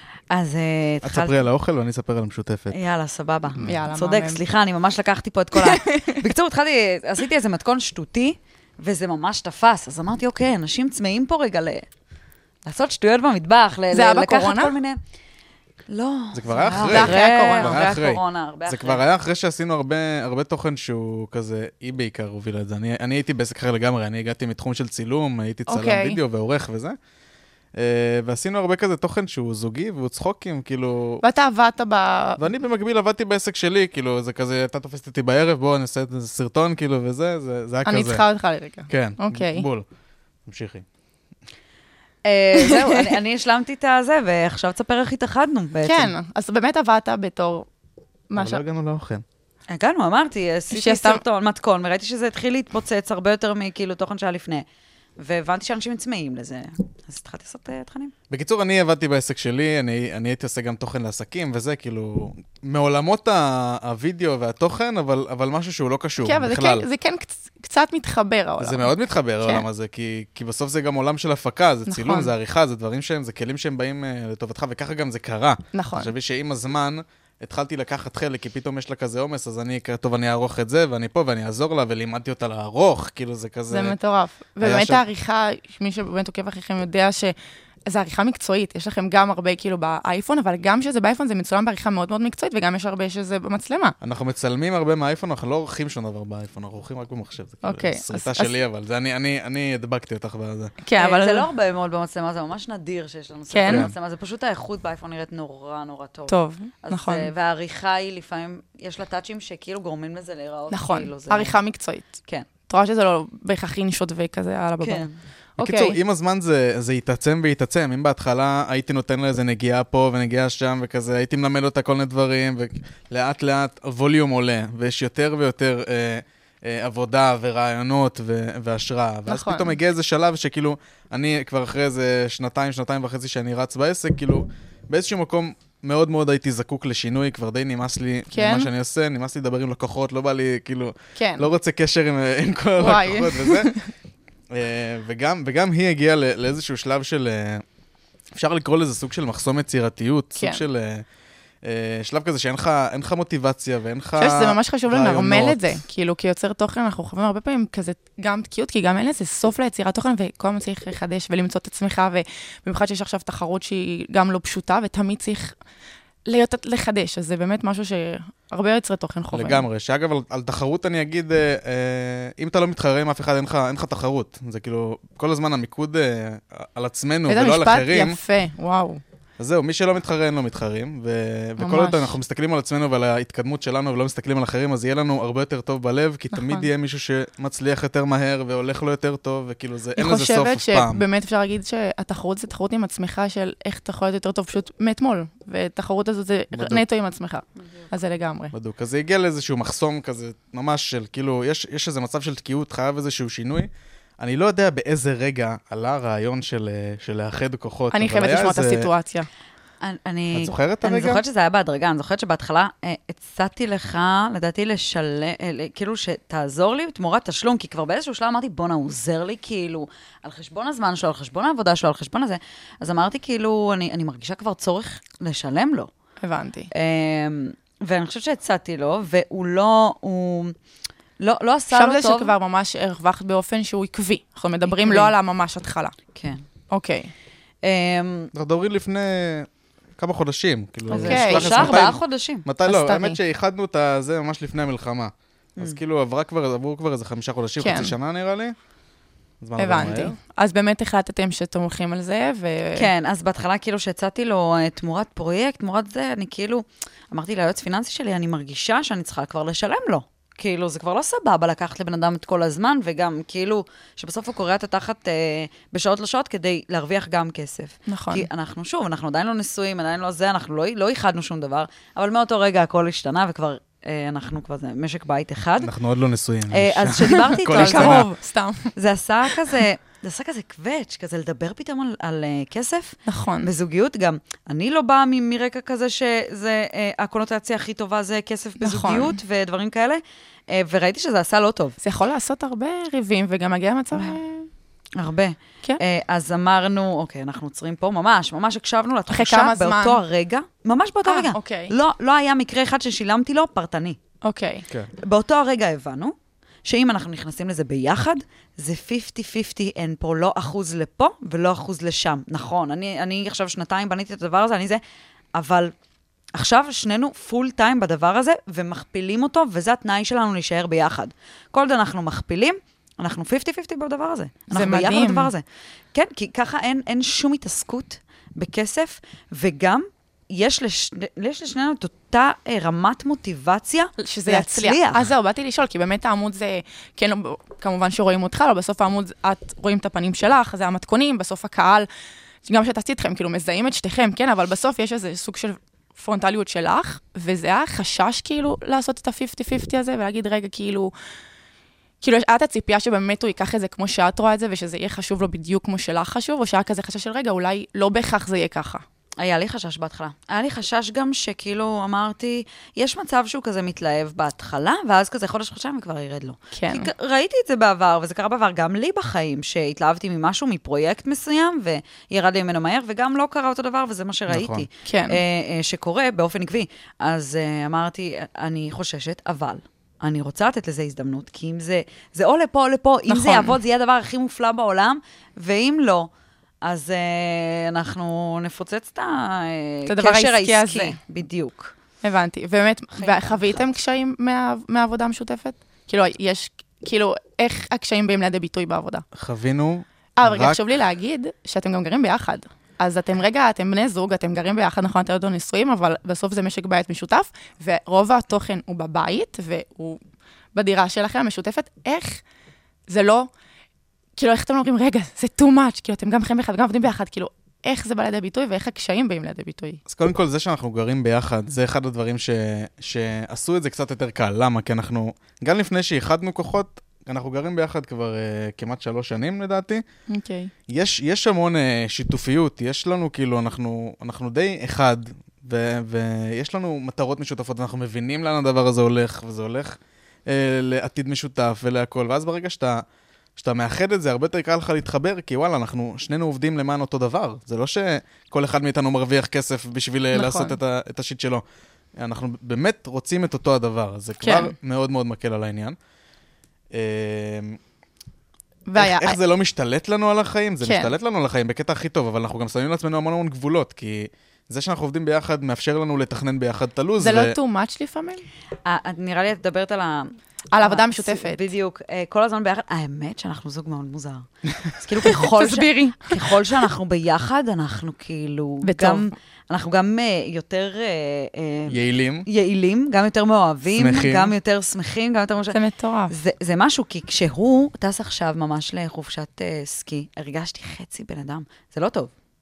אז אה, את התחלתי... ספרי על האוכל ואני אספר על המשותפת. יאללה, סבבה. יאללה, צודק, מהמם. סליחה, אני ממש לקחתי פה את כל ה... בקיצור, התחלתי, עשיתי איזה מתכון שטותי, וזה ממש תפס. אז אמרתי, אוקיי, אנשים צמאים פה רגע ל... לעשות שטויות במטבח, ל- זה היה ל- לקחת בקורונה? כל מיני... לא. זה כבר היה אחרי. זה אחרי הקורונה. כבר הרבה היה אחרי הקורונה, הרבה זה אחרי. כבר היה אחרי שעשינו הרבה, הרבה תוכן שהוא כזה, היא בעיקר הובילה את זה. אני, אני הייתי בעסק אחר לגמרי, אני הגעתי מתחום של צילום, הייתי צלם אוקיי. וידאו ועורך וזה. Uh, ועשינו הרבה כזה תוכן שהוא זוגי והוא צחוקים, כאילו... ואתה עבדת ב... ואני במקביל עבדתי בעסק שלי, כאילו, זה כזה, אתה תופסת אותי בערב, בוא נעשה איזה סרטון, כאילו, וזה, זה, זה היה כזה. אוקיי. אני צריכה אותך לרגע. כן. אוקיי. בול. תמשיכי. אה, זהו, אני- אני השלמתי את הזה, ועכשיו תספר איך התאחדנו בעצם. כן, אז באמת עבדת בתור... מה אבל ש- לא הגענו לאוכל. הגענו, אמרתי, עשיתי שעשתה- סרטון, מתכון, וראיתי שזה התחיל להתפוצץ הרבה יותר מכאילו תוכן שהיה לפני. והבנתי שאנשים צמאים לזה, אז התחלתי לעשות אה, תכנים. בקיצור, אני עבדתי בעסק שלי, אני, אני הייתי עושה גם תוכן לעסקים וזה, כאילו, מעולמות ה- הוידאו והתוכן, אבל, אבל משהו שהוא לא קשור כן, אבל זה בכלל. כן- זה כן קצ- קצת מתחבר העולם. זה מאוד מתחבר, כן. העולם הזה, כי, כי בסוף זה גם עולם של הפקה, זה נכון. צילום, זה עריכה, זה דברים שהם, זה כלים שהם באים אה, לטובתך, וככה גם זה קרה. נכון. תחשבי שעם הזמן התחלתי לקחת חלק, כי פתאום יש לה כזה עומס, אז אני, אקרא, טוב, אני אערוך את זה, ואני פה, ואני אעזור לה, ולימדתי אותה לערוך, כאילו, זה כזה... זה מטורף. ובאמת שם- העריכה, מי שבאמת עוקב אחריכם יודע ש... זה עריכה מקצועית, יש לכם גם הרבה כאילו באייפון, אבל גם שזה באייפון זה מצולם בעריכה מאוד מאוד מקצועית, וגם יש הרבה שזה במצלמה. אנחנו מצלמים הרבה מהאייפון, אנחנו לא עורכים שום דבר באייפון, אנחנו עורכים רק במחשב. זה כאילו אוקיי, שריטה אז- שלי, אבל זה אני, אני, אני הדבקתי אותך בזה. כן, אבל... זה לא הרבה מאוד במצלמה, זה ממש נדיר שיש לנו סרטון כן. במצלמה, זה פשוט האיכות באייפון נראית נורא נורא טוב. טוב, אז, נכון. אה, והעריכה היא לפעמים, יש לה טאצ'ים שכאילו גורמים לזה להיראות. נכון, כאילו זה- עריכה מקצועית. כן. את רואה שזה לא בהכרח אינשוט וכזה על הבמה. כן. בקיצור, אוקיי, עם הזמן זה, זה יתעצם ויתעצם. אם בהתחלה הייתי נותן לה איזה נגיעה פה ונגיעה שם וכזה, הייתי מלמד אותה כל מיני דברים, ולאט לאט הווליום עולה, ויש יותר ויותר אה, אה, עבודה ורעיונות ו- והשראה. ואז נכון. פתאום הגיע איזה שלב שכאילו, אני כבר אחרי איזה שנתיים, שנתיים וחצי שאני רץ בעסק, כאילו, באיזשהו מקום... מאוד מאוד הייתי זקוק לשינוי, כבר די נמאס לי כן? ממה שאני עושה, נמאס לי לדבר עם לקוחות, לא בא לי, כאילו, כן. לא רוצה קשר עם, עם כל וואי. הלקוחות וזה. אה, וגם, וגם היא הגיעה ל- לאיזשהו שלב של, אה, אפשר לקרוא לזה סוג של מחסום יצירתיות, סוג כן. של אה, אה, שלב כזה שאין לך, אין לך מוטיבציה ואין לך אני חושבת שזה ממש חשוב לנרמל רעיונות. את זה. כאילו, כיוצר תוכן, אנחנו חווים הרבה פעמים כזה גם תקיעות, כי גם אין לזה סוף ליצירת תוכן, וכל הזמן צריך לחדש ולמצוא את עצמך, ובמיוחד שיש עכשיו תחרות שהיא גם לא פשוטה, ותמיד צריך להיות, לחדש. אז זה באמת משהו שהרבה יוצרי תוכן חווים. לגמרי, שאגב, על, על תחרות אני אגיד, אה, אה, אם אתה לא מתחרה עם אף אחד, אין לך, אין לך תחרות. זה כאילו, כל הזמן המיקוד אה, על עצמנו איזה ולא על משפט אחרים. יפה, וואו. אז זהו, מי שלא מתחרה אין לו מתחרים, ו- וכל ממש. עוד אנחנו מסתכלים על עצמנו ועל ההתקדמות שלנו ולא מסתכלים על אחרים, אז יהיה לנו הרבה יותר טוב בלב, כי נכון. תמיד יהיה מישהו שמצליח יותר מהר והולך לו יותר טוב, וכאילו זה, אין אני לזה סוף חושבת אף פעם. שבאמת אפשר להגיד שהתחרות זה תחרות עם עצמך של איך אתה יכול להיות יותר טוב פשוט מאתמול, והתחרות הזאת זה בדיוק. נטו עם עצמך. אז זה לגמרי. בדיוק. אז זה הגיע לאיזשהו מחסום כזה, ממש של כאילו, יש, יש איזה מצב של תקיעות, חייב איזשהו שינוי. אני לא יודע באיזה רגע עלה הרעיון של, אה, של לאחד כוחות. אני אבל חייבת היה לשמוע את איזה- הסיטואציה. אני- אני... את זוכרת את אני הרגע? זוכרת שזה היה בהדרגה, אני זוכרת שבהתחלה אה, הצעתי לך, לדעתי, לשלם, אה, ל- כאילו שתעזור לי תמורת תשלום, כי כבר באיזשהו שלב אמרתי, בואנה, הוא עוזר לי, כאילו, על חשבון הזמן שלו, על חשבון העבודה שלו, על חשבון הזה. אז אמרתי, כאילו, אני, אני מרגישה כבר צורך לשלם לו. הבנתי. אמ, ואני חושבת שהצעתי לו, והוא לא, הוא לא, לא עשה לו שם טוב. זה שכבר ממש הרווחת באופן שהוא עקבי. אנחנו מדברים עקבי. לא על הממש התחלה. כן. אוקיי. אמ, אנחנו מדברים לפני כמה חודשים, כאילו. אוקיי. יש שלוש, לך שלושה, איזה ארבעה מאתיים- חודשים. מתי לא? הסתרי. האמת שאיחדנו את זה ממש לפני המלחמה. אז כאילו עברה כבר, עברו כבר איזה חמישה חודשים, Mm. כן. חצי שנה נראה לי. הזמן עבר הבנתי. מהר. אז באמת החלטתם שאתם הולכים על זה, ו... כן, אז בהתחלה כאילו שהצעתי לו אה, תמורת פרויקט, תמורת זה, אני כאילו, אמרתי ליועץ פיננסי שלי, אני מרגישה שאני צריכה כבר לשלם לו. כאילו, זה כבר לא סבבה לקחת לבן אדם את כל הזמן, וגם כאילו, שבסוף הוא קורע את התחת אה, בשעות לא שעות כדי להרוויח גם כסף. נכון. כי אנחנו, שוב, אנחנו עדיין לא נשואים, עדיין לא זה, אנחנו לא, לא איחדנו שום דבר, אבל מאותו רגע הכל השתנה, וכבר אה, אנחנו כבר, זה משק בית אחד. אנחנו עוד לא נשואים. אה, אז כשדיברתי איתו הכל על השתנה. קרוב, קרוב, סתם. זה עשה כזה, זה עשה כזה קווץ', כזה לדבר פתאום על, על אה, כסף. נכון. בזוגיות גם. אני לא באה מ- מרקע כזה שזה, אה, הקונוטציה הכי טובה זה כסף נכון. בזוגיות ודברים כאלה, אה, וראיתי שזה עשה לא טוב, זה יכול לעשות הרבה ריבים, וגם מגיע למצב... אה, הרבה. כן. אה, אז אמרנו, אוקיי, אנחנו עוצרים פה, ממש, ממש הקשבנו כמה לתחושה זמן? באותו הרגע, ממש באותו אה, הרגע. אוקיי. לא, לא היה מקרה אחד ששילמתי לו פרטני. אוקיי. כן. באותו הרגע הבנו שאם אנחנו נכנסים לזה ביחד, זה 50-50, אין פה לא אחוז לפה ולא אחוז לשם. נכון, אני, אני עכשיו שנתיים בניתי את הדבר הזה, אני זה, אבל עכשיו שנינו פול טיים בדבר הזה, ומכפילים אותו, וזה התנאי שלנו להישאר ביחד. כל עוד אנחנו מכפילים, אנחנו 50-50 בדבר הזה. אנחנו ביחד מדהים. בדבר הזה. כן, כי ככה אין, אין שום התעסקות בכסף, וגם יש, לשני, יש לשנינו את אותה אה, רמת מוטיבציה שזה יצליח. אז זהו, באתי לשאול, כי באמת העמוד זה, כן, לא- כמובן שרואים אותך, אבל בסוף העמוד, זה- את רואים את הפנים שלך, זה המתכונים, בסוף הקהל, גם שטסתי איתכם, כאילו, מזהים את שתיכם, כן, אבל בסוף יש איזה סוג של פרונטליות שלך, וזה היה חשש, כאילו, לעשות את ה-50-50 הזה, ולהגיד, רגע, כאילו... כאילו, היה את הציפייה שבאמת הוא ייקח את זה כמו שאת רואה את זה, ושזה יהיה חשוב לו בדיוק כמו שלך חשוב, או שהיה כזה חשש של רגע, אולי לא בהכרח זה יהיה ככה. היה לי חשש בהתחלה. היה לי חשש גם שכאילו אמרתי, יש מצב שהוא כזה מתלהב בהתחלה, ואז כזה חודש-חודשיים וכבר ירד לו. כן. כי כ- ראיתי את זה בעבר, וזה קרה בעבר גם לי בחיים, שהתלהבתי ממשהו, מפרויקט מסוים, וירד לי ממנו מהר, וגם לא קרה אותו דבר, וזה מה שראיתי. נכון. כן. אה, אה, שקורה באופן עקבי. אז אה, אמרתי, אני חוששת, אבל... אני רוצה לתת לזה הזדמנות, כי אם זה, זה או לפה או לפה, נכון. אם זה נכון. יעבוד, זה יהיה הדבר הכי מופלא בעולם, ואם לא, אז אה, אנחנו נפוצץ את את הדבר הקשר העסקי העסקי. הזה. בדיוק. הבנתי, ובאמת, חיים פעם וחוויתם קשיים מה- מהעבודה המשותפת? כאילו, יש, כאילו, איך הקשיים באים לידי ביטוי בעבודה? חווינו אה, רגע, רק- חשוב לי להגיד שאתם גם גרים ביחד. אז אתם רגע, אתם בני זוג, אתם גרים ביחד, נכון, אתם עוד לא נשואים, אבל בסוף זה משק בית משותף, ורוב התוכן הוא בבית, והוא בדירה שלכם המשותפת. איך זה לא, כאילו, איך אתם לא אומרים, רגע, זה too much, כאילו, אתם גם חיים ביחד, גם עובדים ביחד, כאילו, איך זה בא לידי ביטוי ואיך הקשיים באים לידי ביטוי? אז קודם כל, זה שאנחנו גרים ביחד, זה אחד הדברים ש... שעשו את זה קצת יותר קל. למה? כי אנחנו, גם לפני שאיחדנו כוחות, אנחנו גרים ביחד כבר uh, כמעט שלוש שנים, לדעתי. אוקיי. יש, יש המון uh, שיתופיות, יש לנו כאילו, אנחנו, אנחנו די אחד, ו, ויש לנו מטרות משותפות, אנחנו מבינים לאן הדבר הזה הולך, וזה הולך uh, לעתיד משותף ולהכול. ואז ברגע שאתה... כשאתה מאחד את זה, הרבה יותר קל לך להתחבר, כי וואלה, אנחנו שנינו עובדים למען אותו דבר. זה לא שכל אחד מאיתנו מרוויח כסף בשביל נכון. נכון. לעשות את, ה, את השיט שלו. אנחנו באמת רוצים את אותו הדבר, אז זה כן. כבר מאוד מאוד מקל על העניין. אמ, והיה, איך, איך זה לא משתלט לנו על החיים? זה כן. משתלט לנו על החיים בקטע הכי טוב, אבל אנחנו גם שמים לעצמנו המון המון גבולות, כי זה שאנחנו עובדים ביחד מאפשר לנו לתכנן ביחד את הלו"ז. זה ו- לא too much לפעמים? אה, את- נראה לי את מדברת על ה... על העבודה ה- המשותפת. בדיוק. אה, כל הזמן ביחד. האמת שאנחנו זוג מאוד מוזר. אז כאילו ככל ש... תסבירי. ככל שאנחנו ביחד, אנחנו כאילו... וטוב. גם- אנחנו גם אה, יותר... אה, אה, יעילים. יעילים, גם יותר מאוהבים, שמחים. גם יותר שמחים, גם יותר... זה מטורף. זה, זה משהו, כי כשהוא טס עכשיו ממש לחופשת uh, סקי, הרגשתי חצי בן אדם. זה לא טוב,